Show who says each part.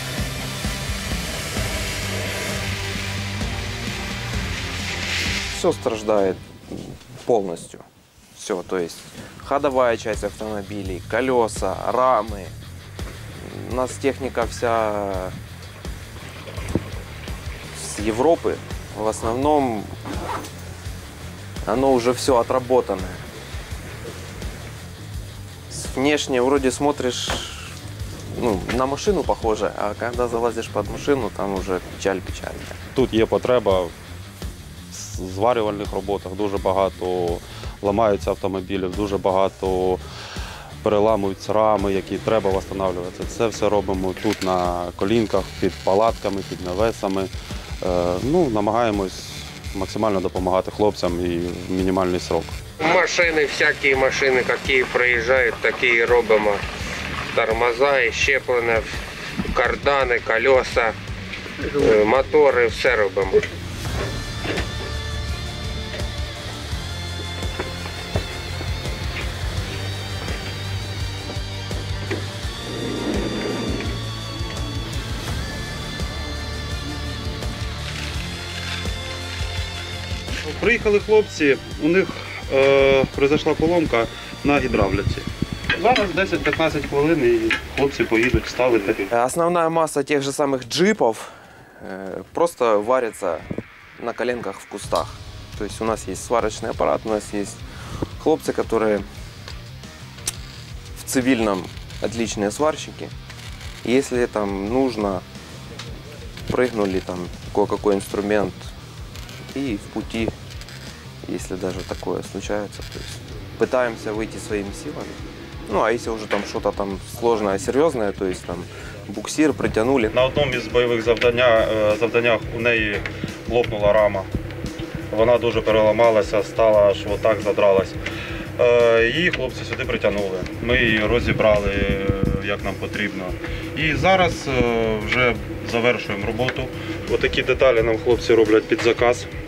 Speaker 1: Все страждает полностью. Все, то есть ходовая часть автомобилей, колеса, рамы. У нас техника вся с Европы. В основном оно уже все отработанное. Внешне вроде смотришь ну, на машину похоже, а когда залазишь под машину, там уже печаль печальная.
Speaker 2: Тут є потреба зварювальних роботах, дуже багато ламаються автомобілів, дуже багато переламуються рами, які треба встановлювати. Це все робимо тут на колінках, під палатками, під навесами. Е, Ну, намагаємось максимально допомагати хлопцям і в мінімальний срок.
Speaker 3: Машины, всякие машины, какие проезжают, такие робимо. Тормоза, і щеплення, кардани, колеса, е, мотори, все робимо.
Speaker 2: Приїхали хлопці, у них е, произошла поломка на гідравліці. Зараз 10-15 хвилин і хлопці поїдуть ставити.
Speaker 1: Е, Основная маса тех же самых джипов э, е, просто варится на коленках в кустах. То есть у нас есть сварочный апарат, у нас є хлопці, которые в цивильном отличные сварщики. Если там нужно, прыгнули там кое-какой инструмент и в пути если даже такое случается. То есть пытаемся выйти своими силами. Ну, а если уже там что-то там сложное, серьезное, то есть там буксир притянули.
Speaker 2: На одному із бойових завдання, е, завданнях у неї лопнула рама. Вона дуже переламалася, стала аж отак задралась. Е, Її хлопці сюди притягнули. Ми її розібрали, е, як нам потрібно. І зараз вже завершуємо роботу. Отакі деталі нам хлопці роблять під заказ.